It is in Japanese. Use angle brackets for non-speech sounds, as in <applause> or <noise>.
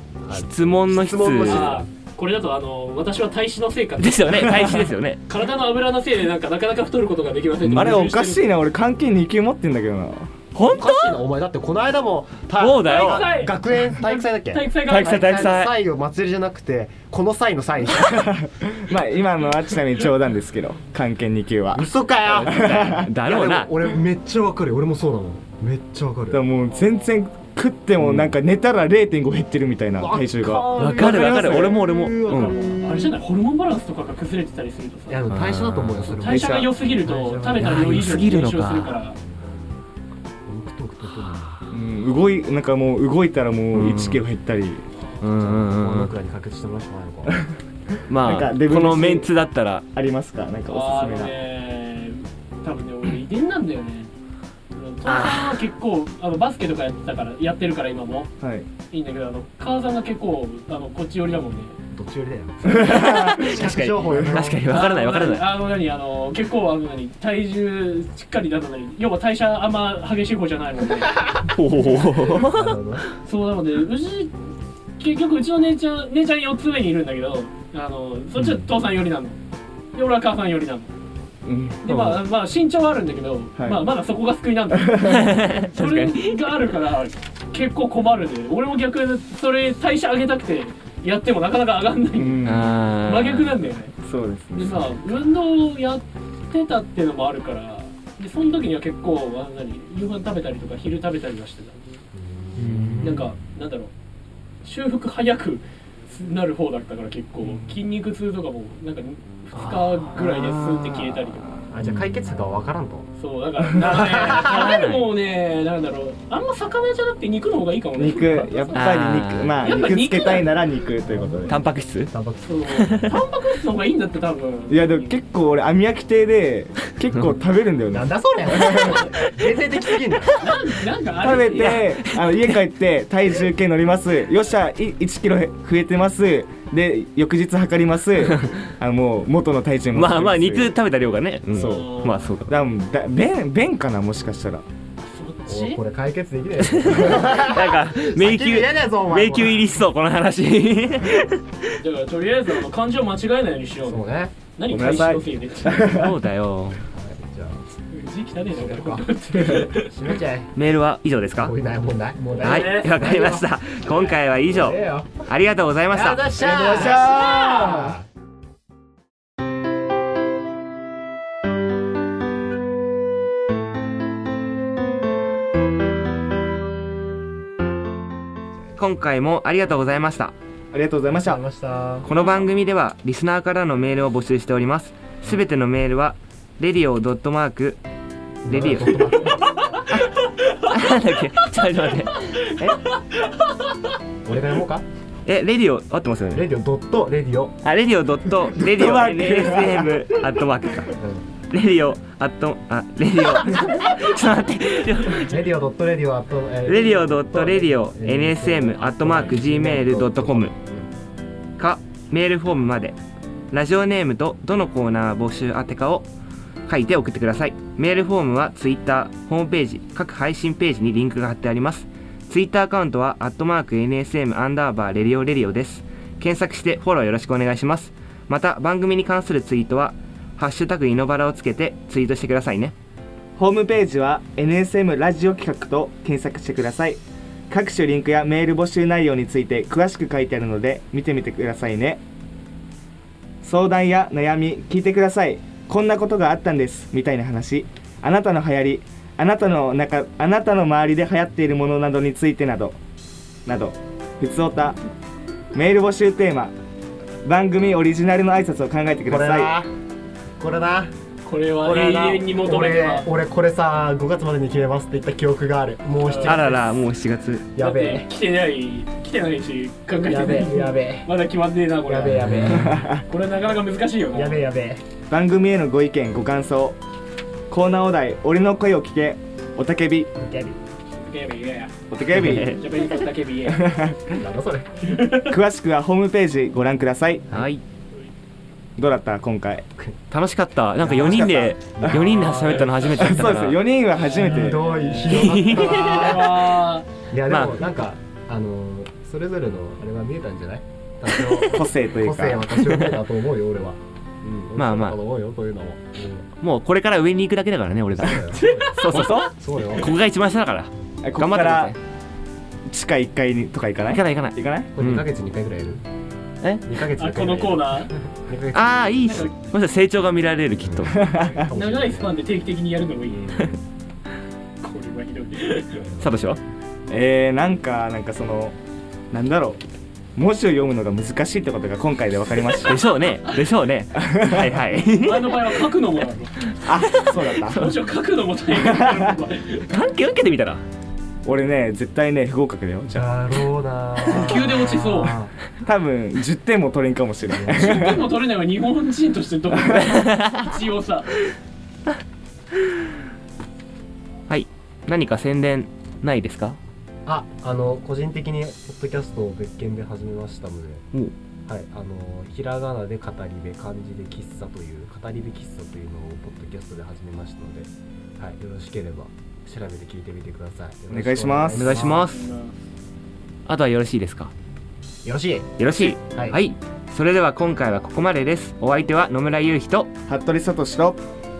質問の質質問の質あーこれだとあの私は体脂のせいかですよね体質ですよね体の油のせいでなんかなかなか太ることができませんあれおかしいいな俺関係2級持ってんだけどな本おかしいなお前だってこの間もたそうだよ体育祭学園体育祭だっけ体育祭が体育祭体育祭の祭を祭りじゃなくてこの際の際にまあ今のはちなみに冗談ですけど関係2級は嘘かよ当だろういやなでも俺めっちゃわかる俺もそうなのめっちゃわかだからるもう全然食ってもなんか寝たら0.5減ってるみたいな体重がわかるわかる俺も俺もうんあれじゃないホルモンバランスとかが崩れてたりするといやさでも代謝だと思うよそれ代謝が良すぎると食べた量以上に減少するから肉と肉と肉とうん動いなんかもう動いたらもう1キロ減ったりうんうんうんうんモノクラに解決してもらうしかないのかなんまあかこデブ飯のメンツだったらありますかなんかおすあすのめなね多分ね俺遺伝なんだよね父さんは結構あのバスケとかやってたからやってるから今もはいいいんだけどあの母さんが結構あのこっち寄りだもんねどっちよりだよ視覚情報やめろ確かに分からない分からないあの何あの結構あの何体重しっかりだったのに要は代謝あんま激しい方じゃないもんねほうほうほう <laughs> ほうなるほどそうなのでうち結局うちの姉ちゃん姉ちゃん4つ上にいるんだけどあのそっちは父さん寄りなの、で俺は母さん寄りなのうんでまあまあ身長はあるんだけど、はいまあまだそこが救いな <laughs> んだそれがあるから結構困るんで俺も逆にそれ代謝上げたくてやってもなかなか上がんない、うんあー真逆なんだよねそうですでねさ運動をやってたっていうのもあるからでその時には結構あの何夕飯食べたりとか昼食べたりはしてたうんなんかなんだろう修復早くなる方だったから結構筋肉痛とかもなんか2日ぐらいですって消えたりとかあじゃあ解決策は分からんとそうだからなんかね食べるもんねなんだろうあんま魚じゃなくて肉の方がいいかもね肉やっぱり肉あーまあやっぱ肉肉つけたいなら肉ということでタンパク質タンパク質そうタンパク質の方がいいんだって多分いやでも結構俺網焼き亭で結構食べるんだよねなんだそれ全然できすぎんだなんかあ食れべてあの家帰って体重計乗りますよっしゃい1キロ増えてますで翌日測ります <laughs> あのもう元の体重に戻ってまあまあ肉す食べた量がね、んそうまあそうかだだ便便かなもしかしたらそっおちこれ解決できない <laughs> なんか迷先が嫌宮だぞお前迷宮入りしそうこの話だからとりあえずあの漢字を間違えないようにしようそうねはい何ごめん開なさ始いのせ <laughs> いで字 <laughs> そうだよじゃ汚ねえなこあ閉めちゃえメールは以上ですかもうないもうないもうはないいわかりました今回は以上ええよありがとうございましたっしゃよっしゃー今回もありがとうございましたありがとうございましあたりましたこの番組ではリスナーからのメールを募集しておりますすべてのメールは radio. ドットマークレディ <laughs> オなんだっけちょっと待って俺が読もうかえレディオ合ってますよレねディオドットレディオあレディオドット <laughs> レディオ NSM アットマークかレディオアットあレディオ <laughs> ちょっと待ってレディオドットレディオアットレディオドットレディオ NSM アットマーク Gmail.com かメールフォームまでラジオネームとどのコーナー募集宛てかを書いて送ってくださいメールフォームは Twitter ホームページ各配信ページにリンクが貼ってあります Twitter アカウントはアットマーク NSM アンダーバーレディオレディオです検索してフォローよろしくお願いしますまた番組に関するツイートはハッシュタグイノバラをつけてツイートしてくださいねホームページは NSM ラジオ企画と検索してください各種リンクやメール募集内容について詳しく書いてあるので見てみてくださいね相談や悩み聞いてくださいこんなことがあったんですみたいな話あなたの流行りあなたの中あなたの周りで流行っているものなどについてなどなどふつおたメール募集テーマ番組オリジナルの挨拶を考えてくだこれさなこれな <laughs> これはこ永れな遠に求めては俺俺これさ5月までに決めますって言った記憶があるもう7月あららもう7月やべだっえて来てない来てないし考えてやなべいえやべえまだ決まってねえなこれやべえやべえこれなかなか難しいよなやべえやべえい番組へのご意見ご感想コーナーお題「俺の声を聞け」おたけびやべやべえいやいやおたけ <laughs> びジャパニーズだけビエえなんだそれ詳しくはホームページご覧くださいはいどうだった今 <laughs> 回楽しかったなんか4人で4人で喋ったの初めてそだっうたかですら4人は初めひてどいひどかったなあいやでまもあなんか、あのーそれぞれのあれは見えたんじゃない多個少性という個性かは多少だと思うよ俺は、うん、まあまあ俺そうだと思うよこういうのも、もうこれから上に行くだけだからね俺らうん、そうよそうそうそうそうよここが一番下だからえここ頑張かってくださらい地下1階にとか行かない行かない行かない行かないこれ2ヶ月に1回ぐらいいるえ2ヶ月あこのコーナーーああいいしもしかしたら成長が見られるきっと長いスパンでで定期的にやるのもいいうんこれはひどいサトシはえー、なんかなんかそのなんだろう文字を読むのが難しいってことが今回で分かりました <laughs> でしょうねでしょうねはいはい前の場合は書くのもだろあそうだった <laughs> もちろん書くのも大変だろ関係受けてみたら俺ね絶対ね不合格だよじゃだろうなー急で落ちそうあ多分10点も取れんかもしれない <laughs> でも取れないは日本人としてどう一応さはい何か宣伝ないですかああの個人的にポッドキャストを別件で始めましたのでおうはい、あのひらがなで語り部漢字で喫茶という語り部喫茶というのをポッドキャストで始めましたので、はい、よろしければ調べて聞いてみてくださいお願いしますお願いしますすあとはよろしいですかよろしいよろしいははいい、それでは今回はここまでですお相手は野村雄飛と服部聡と